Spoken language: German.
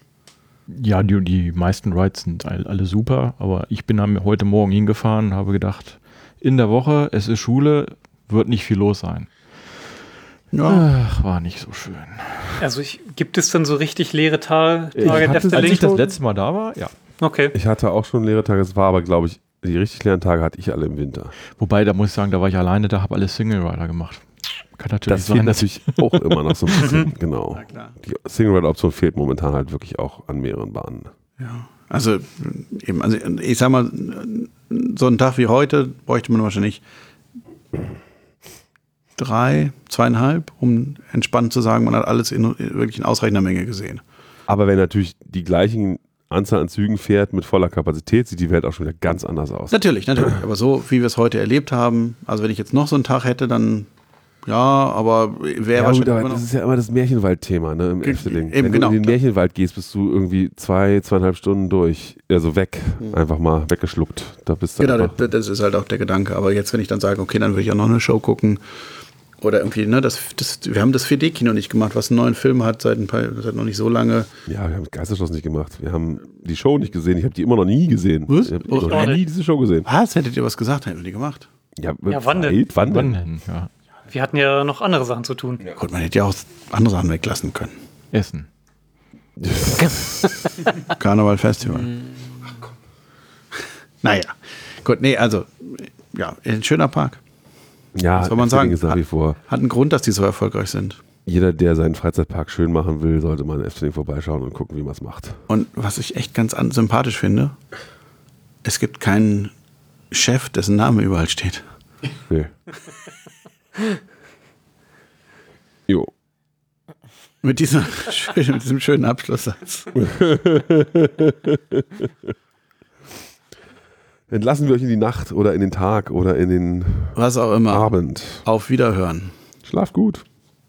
Ja, die, die meisten Rides sind all- alle super, aber ich bin am- heute Morgen hingefahren und habe gedacht, in der Woche, es ist Schule, wird nicht viel los sein. Ja. Ach, war nicht so schön. Also ich, gibt es denn so richtig leere Ta Ich Tage hatte, der als ich das letzte Mal da war, ja. Okay. Ich hatte auch schon leere Tage, es war aber, glaube ich, die richtig leeren Tage hatte ich alle im Winter. Wobei, da muss ich sagen, da war ich alleine, da habe alle Single Rider gemacht. Kann natürlich Das fehlt sein, dass natürlich auch immer noch so ein bisschen, genau. Die Single-Ride-Option fehlt momentan halt wirklich auch an mehreren Bahnen. Ja. Also, eben, also ich sag mal, so einen Tag wie heute bräuchte man wahrscheinlich drei, zweieinhalb, um entspannt zu sagen, man hat alles in wirklich in ausreichender Menge gesehen. Aber wenn natürlich die gleichen Anzahl an Zügen fährt mit voller Kapazität, sieht die Welt auch schon wieder ganz anders aus. Natürlich, natürlich. Aber so, wie wir es heute erlebt haben, also wenn ich jetzt noch so einen Tag hätte, dann ja, aber wäre Ja, wahrscheinlich gut, aber das ist ja immer das Märchenwald-Thema ne, im Efteling. eben, Wenn genau, du in den klar. Märchenwald gehst, bist du irgendwie zwei, zweieinhalb Stunden durch, also weg, einfach mal weggeschluckt. Da bist du Genau, einfach, das, das ist halt auch der Gedanke. Aber jetzt, wenn ich dann sage, okay, dann würde ich auch noch eine Show gucken. Oder irgendwie, ne, das, das, wir haben das 4D-Kino nicht gemacht, was einen neuen Film hat seit, ein paar, seit noch nicht so lange. Ja, wir haben Geisterschloss nicht gemacht. Wir haben die Show nicht gesehen. Ich habe die immer noch nie gesehen. Was? Ich habe Oh, noch nie diese Show gesehen. Was? Hättet ihr was gesagt, hätten wir die gemacht. Ja, Ja, wann denn? Wann Wann denn? denn? Ja. Wir hatten ja noch andere Sachen zu tun. Gut, man hätte ja auch andere Sachen weglassen können. Essen. Karneval Festival. Naja. Gut, nee, also, ja, ein schöner Park. Ja, Was soll man sagen? ist nach wie vor. Hat einen Grund, dass die so erfolgreich sind. Jeder, der seinen Freizeitpark schön machen will, sollte mal in Efteling vorbeischauen und gucken, wie man es macht. Und was ich echt ganz an sympathisch finde, es gibt keinen Chef, dessen Name überall steht. Nee. jo. Mit, dieser, mit diesem schönen Abschlusssatz. Entlassen wir euch in die Nacht oder in den Tag oder in den Was auch immer. Abend. Auf Wiederhören. Schlaf gut.